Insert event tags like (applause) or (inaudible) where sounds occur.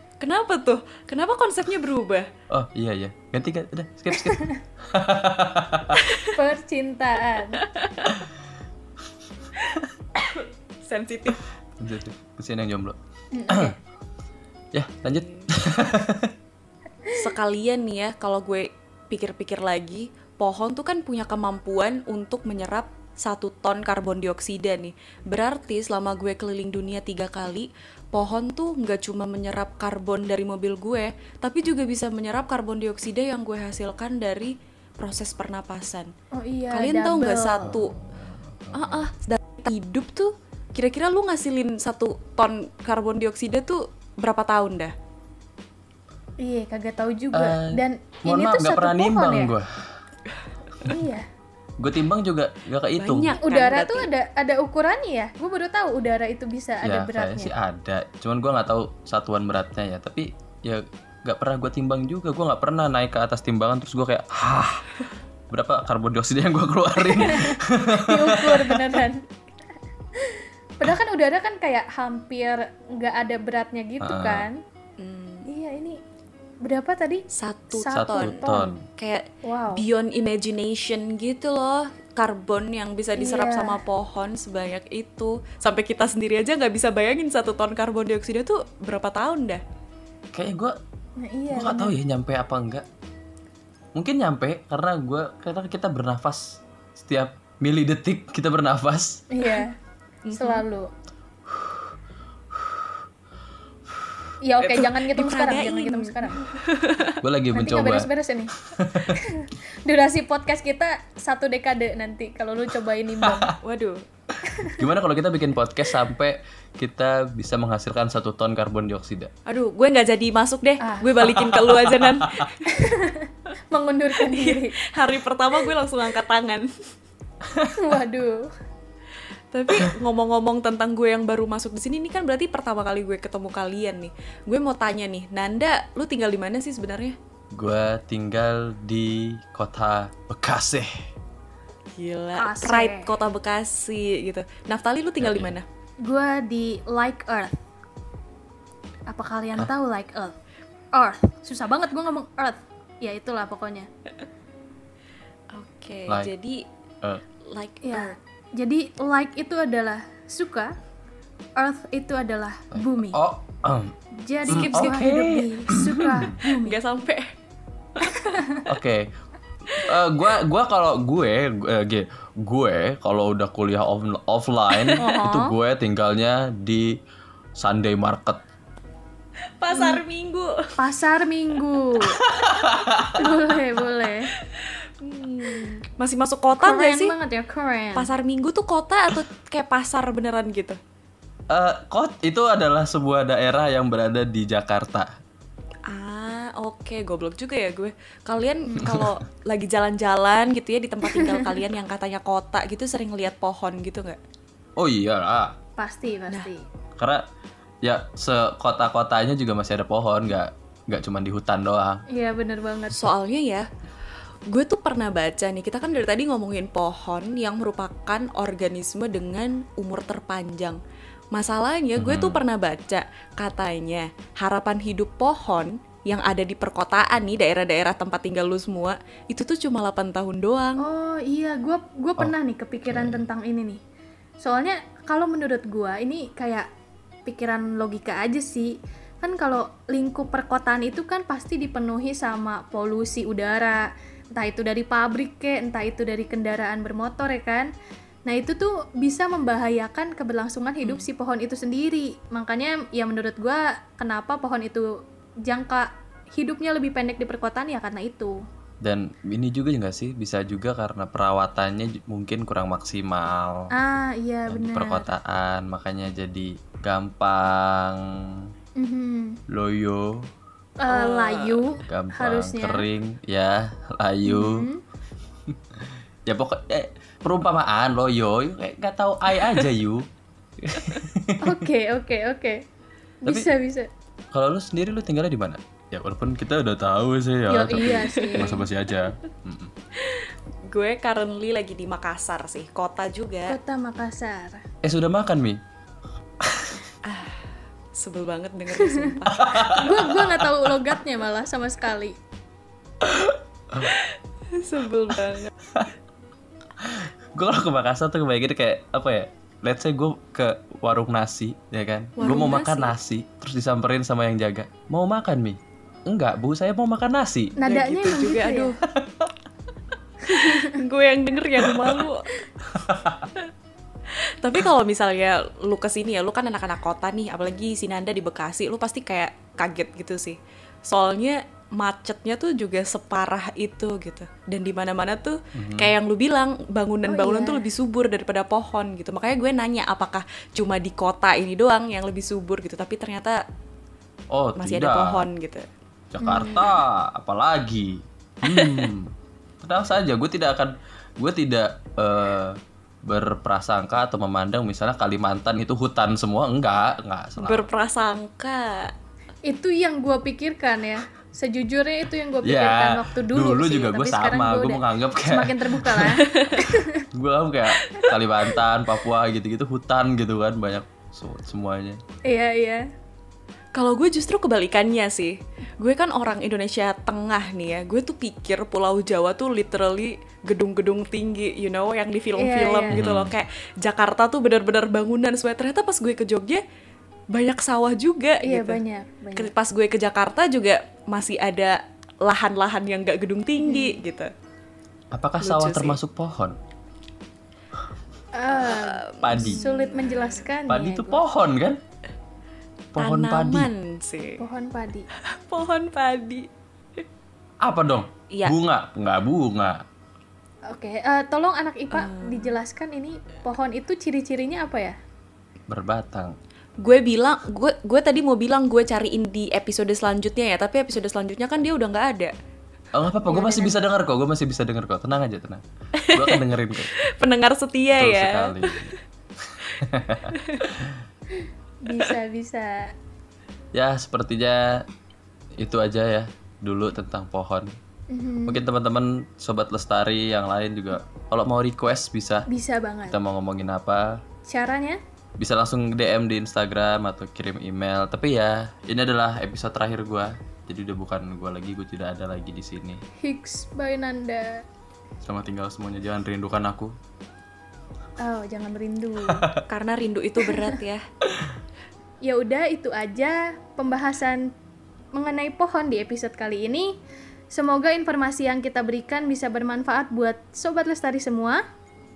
Kenapa tuh? Kenapa konsepnya berubah? oh iya iya ganti ganti udah skip skip Percintaan. Sensitif. Lanjut, kesini yang jomblo Hmm, oke. (clears throat) ya lanjut Sekalian nih ya kalau gue pikir-pikir lagi, pohon tuh kan punya kemampuan untuk menyerap satu ton karbon dioksida nih. Berarti selama gue keliling dunia tiga kali, pohon tuh nggak cuma menyerap karbon dari mobil gue, tapi juga bisa menyerap karbon dioksida yang gue hasilkan dari proses pernapasan. Oh iya. Kalian tahu nggak double. satu? Ah, ah, dari kita hidup tuh kira-kira lu ngasilin satu ton karbon dioksida tuh berapa tahun dah? Iya, kagak tahu juga. Eh, Dan mohon ini maaf tuh nggak satu pernah pohon nimbang ya. gue Iya. gue timbang juga gak kehitung Banyak kan Udara berarti? tuh ada ada ukurannya ya. Gue baru tahu udara itu bisa ya ada kayaknya sih beratnya. ada cuman gua nggak tahu satuan beratnya ya tapi ya nggak pernah gue timbang juga gua nggak pernah naik ke atas timbangan terus gua kayak hah berapa karbon dioksida yang gua (laughs) keluarin (laughs) Diukur beneran. Padahal kan udara kan kayak hampir nggak ada beratnya gitu Ah. kan. Hmm. Iya ini berapa tadi? satu, satu Satu ton. ton. ton. Kayak Wow. beyond imagination gitu loh karbon yang bisa diserap Iya. sama pohon sebanyak itu sampai kita sendiri aja nggak bisa bayangin satu ton karbon dioksida tuh berapa tahun dah Kayaknya gue Nah, iya. gue nggak tahu ya nyampe apa enggak. Mungkin nyampe karena gue karena kita bernafas setiap mili detik kita bernafas. Iya, selalu. Ya oke, Itu jangan ngitung sekarang, jangan diperagain. ngitung sekarang. Gue lagi (laughs) Nanti nggak mencoba. beres-beres ini. Durasi podcast kita satu dekade nanti kalau lu cobain (laughs) nimbang. waduh Gimana kalau kita bikin podcast sampai kita bisa menghasilkan satu ton karbon dioksida? aduh gue nggak jadi masuk deh gue balikin ke lu aja nan Mengundurkan diri. hari pertama gue langsung angkat tangan Iya. Waduh. tapi ngomong-ngomong tentang gue yang baru masuk di sini ini kan berarti pertama kali gue ketemu kalian nih gue mau tanya nih Nanda lu tinggal di mana sih sebenarnya Gue tinggal di kota Bekasi. gila Asik. pride kota Bekasi gitu Naftali lu tinggal di mana Gua di Like Earth. Apa kalian tahu Like Earth? Earth. Susah banget gua ngomong Earth. Ya itulah pokoknya. Oke, Like. jadi Eh, like Ya. Earth. Jadi like itu adalah suka, earth itu adalah bumi. oh, em, Jadi Skip, skip, skip. hidup di suka bumi. nggak sampai. Oke. Eh, gua gua kalau gue eh, G, gue kalau udah kuliah off- offline itu gue tinggalnya di Sunday Market. Pasar Minggu. Pasar (laughs) Minggu. boleh, boleh. Masih masuk kota nggak Keren sih? banget ya, keren. Pasar Minggu tuh kota atau kayak pasar beneran gitu? Eh, kot itu adalah sebuah daerah yang berada di Jakarta. Ah, oke, Hmm. goblok juga ya gue. Kalian (laughs) kalau lagi jalan-jalan gitu ya di tempat (laughs) tinggal kalian yang katanya kota gitu sering lihat pohon gitu nggak? Oh iya lah. Pasti, pasti. Karena ya sekota-kotanya juga masih ada pohon, nggak nggak cuma di hutan doang. Iya, bener banget. Soalnya ya, gue tuh pernah baca nih, kita kan dari tadi ngomongin pohon yang merupakan organisme dengan umur terpanjang. Masalahnya gue tuh pernah baca, katanya harapan hidup pohon yang ada di perkotaan nih, daerah-daerah tempat tinggal lu semua, itu tuh cuma 8 tahun doang. Oh iya, gue gua pernah nih kepikiran tentang ini nih. Soalnya kalau menurut gue ini kayak pikiran logika aja sih. Kan kalau lingkup perkotaan itu kan pasti dipenuhi sama polusi udara, entah itu dari pabrik ke, entah itu dari kendaraan bermotor ya kan. Nah itu tuh bisa membahayakan keberlangsungan hidup si pohon itu sendiri. Makanya ya menurut gue kenapa pohon itu jangka hidupnya lebih pendek di perkotaan ya karena itu. Dan ini juga nggak sih bisa juga karena perawatannya j- mungkin kurang maksimal. Ah iya yang di benar. perkotaan makanya jadi gampang Mhm. loyo Eh, layu gampang harusnya. kering ya layu Mhm. (laughs) ya pokoknya eh, perumpamaan loyo yuk, kayak nggak tahu ai aja yu (laughs) Oke oke oke. Tapi- Bisa bisa. kalau lu sendiri lu tinggalnya di mana ya walaupun kita udah tahu sih ya Yo, tapi iya sih. masa masih aja Mm-mm. Gue currently lagi di Makassar sih, kota juga. Kota Makassar. eh sudah makan mi Sebel banget dengernya sumpah. Gue gua nggak tahu logatnya malah sama sekali. Sebel banget. gue kalau ke Makassar tuh kebayangin kayak apa ya let's say gue ke warung nasi ya kan gue mau Warung makan nasi terus disamperin sama yang jaga mau makan mi enggak bu saya mau makan nasi Nadanya gitu emang juga, gitu ya? aduh. gue yang denger ya gue malu (laughs) tapi kalau misalnya lu kesini ya lu kan anak-anak kota nih apalagi Sinanda di Bekasi lu pasti kayak kaget gitu sih soalnya macetnya tuh juga separah itu gitu dan di mana-mana tuh kayak yang lu bilang bangunan-bangunan Oh, iya. tuh lebih subur daripada pohon gitu makanya gue nanya apakah cuma di kota ini doang yang lebih subur gitu tapi ternyata Oh, masih tidak. ada pohon gitu Jakarta, apalagi. (laughs) Hmm. Tenang saja, gue tidak akan gue tidak eh, berprasangka atau memandang misalnya Kalimantan itu hutan semua enggak, enggak salah. berprasangka Itu yang gue pikirkan ya. Sejujurnya itu yang gue pikirkan ya, waktu dulu. sih, juga gue tapi sekarang sama, gua gue udah menganggap kayak Semakin terbuka (laughs) lah. gue anggap kayak Kalimantan, Papua gitu-gitu hutan gitu kan banyak so- semuanya. iya iya. Kalau gue justru kebalikannya sih. Gue kan orang Indonesia tengah nih ya. Gue tuh pikir Pulau Jawa tuh literally gedung-gedung tinggi, you know, yang di film-film Iya, iya. gitu loh. Hmm. Kayak Jakarta tuh benar-benar bangunan. Soalnya ternyata pas gue ke Jogja banyak sawah juga Iya gitu. banyak, banyak. Ke- Pas gue ke Jakarta juga masih ada lahan-lahan yang gak gedung tinggi Hmm. gitu. Apakah Lucu sawah sih. termasuk pohon? Ah, Padi. sulit menjelaskan. Padi ya itu gua. pohon. pohon kan? Pohon padi. Tanaman sih. (laughs) padi. Pohon padi. Apa dong? Iya. Bunga? Enggak bunga. Oke, eh, tolong anak IPA dijelaskan ini pohon itu ciri-cirinya apa ya? Berbatang. gue bilang gue gue tadi mau bilang gue cariin di episode selanjutnya ya tapi episode selanjutnya kan dia udah nggak ada Oh, nggak apa-apa, Iya, gue masih bisa dengar kok, gue masih bisa dengar kok. Tenang aja, tenang. Gue akan dengerin (laughs) kok. Iya, pendengar setia Betul ya sekali. Bisa bisa. Ya, sepertinya itu aja ya dulu tentang pohon. Mhm, Mungkin teman-teman sobat lestari yang lain juga kalau mau request bisa Bisa banget. kita mau ngomongin apa Caranya? bisa langsung DM di Instagram atau kirim email. Tapi ya, ini adalah episode terakhir gua. Jadi udah bukan gua lagi, gue tidak ada lagi di sini. Higgs by Nanda. Selamat tinggal semuanya, jangan rindukan aku. Oh, jangan merindu. karena rindu itu berat ya ya udah itu aja pembahasan mengenai pohon di episode kali ini. Semoga informasi yang kita berikan bisa bermanfaat buat sobat lestari semua.